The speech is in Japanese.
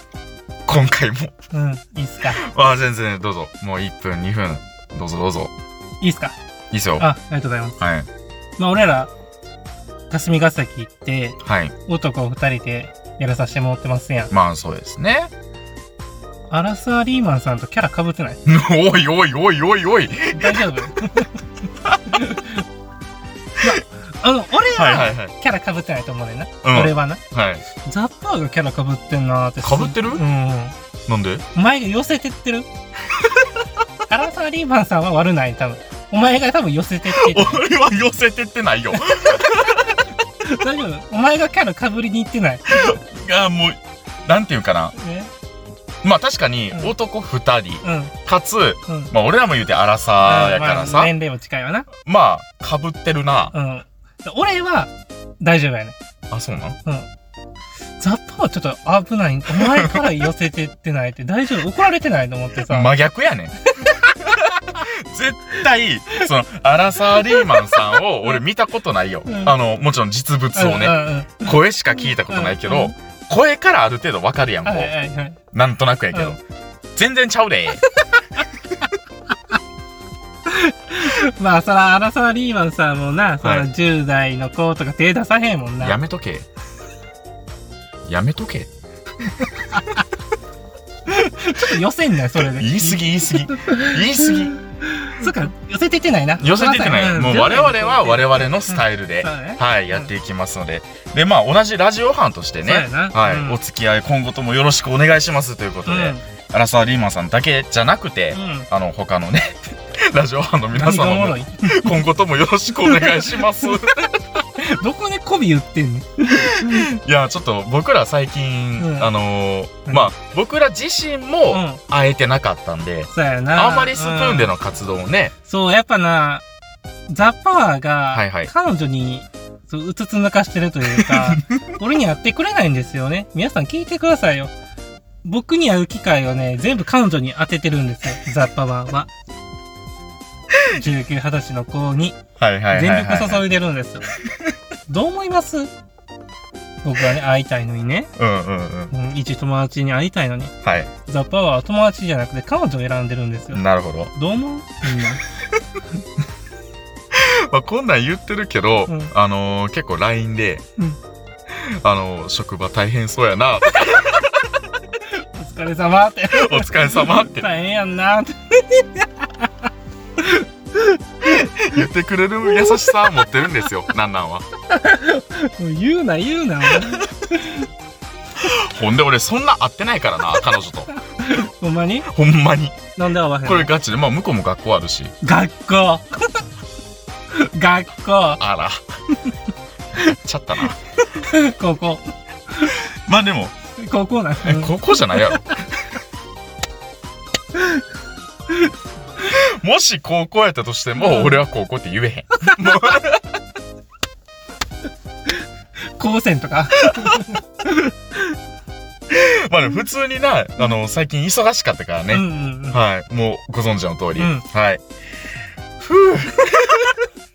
今回もうん、いいっすか。あ全然どうぞもう1分2分どうぞどうぞいいっすか。いいっすよはあ、ありがとうございます。いまあ、俺ら、霞ヶ関行って、はい男二人でやらさせてもらってますやん。まあそうですね アラサーリーマンさんとキャラ被ってないおいおいおいおいおい大丈夫 いやあの、俺はいははいはいキャラ被ってないと思うねんな。うん俺はな。はいザッパーがキャラ被ってんなーって。被ってるうん。なんで お前が寄せてってるアラサーリーマンさんは悪ない、多分。お前が多分寄せてってる。俺は寄せてってないよ 大丈夫お前がキャラ被りに行ってない。いやもうなんていうかなね、まあ確かにうん男2人うん、うん。かつうんまあ俺らも言うて荒さやからまさあ年齢も近いわな。まあかぶってるなうん。俺は大丈夫やね。あそうなんザッパはちょっと危ない。お前から寄せてってないって 大丈夫怒られてないと思ってさ。真逆やね ん絶対そのアラサーリーマンさんを俺見たことないよ、うんあのもちろん実物をうんね、うんうん声しか聞いたことないけど、うん声からある程度わかるやんもう、はいはいはい。なんとなくやけど、うん全然ちゃうでまあそら、アラサーリーマンさんもな、そらはい10代の子とか手出さへんも んな。やめとけやめとけちょっと寄せんなよ、それで。言い過ぎ言い過ぎ言い過そっか、寄せてってないな。ぎ寄せてってない、んもう我々は我々のスイタイルで、そうだねはい、やっていきますので、でまあ同じラジオ班としてねそうやなはいうんお付き合い今後ともよろしくお願いしますということうん。で、アラサーリーマンさんだけじゃなくて、うん。あの他のね ラジオ班の皆何がお様もろもい今後ともよろしくお願いしますいどこで媚び言ってんのやちょっと僕ら最近、うんあのーうんまあ僕ら自身うもん。会えてなかったんで、そうやな。あんまりスプーンでうんの活動をね、そう、やっぱな、ザ・パワーがはいはい、彼女に、そううつつ抜かしてるとい うか、俺にやってくれないんですよね。皆さん聞いてくださいよ。僕に会う機会をね、全部彼女に当ててるんですよ、ザ・パワ ーは。19、20歳の子にはいはいはい全はい力注いでるんですよ。どう思います僕はね、会いたいのにね、うんうんうんうん一友達に会いたいのに、はいザ・パワーは友達じゃなくて彼女を選んでるんですよ。なるほど、どう思うみんな。まあ、こんなん言ってるけど、うんあのー結構 LINE で、うんあのー職場大変そうやなお疲れ様って。お疲れ様って大変やんなって。言ってくれる優しさを持ってるんですよなんなんはもう言うな言うな。ほんで俺そんな会ってない からな彼女とほんまにほんまになんで会わへんのこれガチでまあ向こうも学校あるし学校 学校あらやっちゃったな高校 まあでも高校なんえ高校じゃないやろもし高校やったとしても俺は高校って言 えへん高専とか。まあでも普通になあの最近忙しかったからね、うんうんうん。はい、もうご存知の通り、うん はい。ふう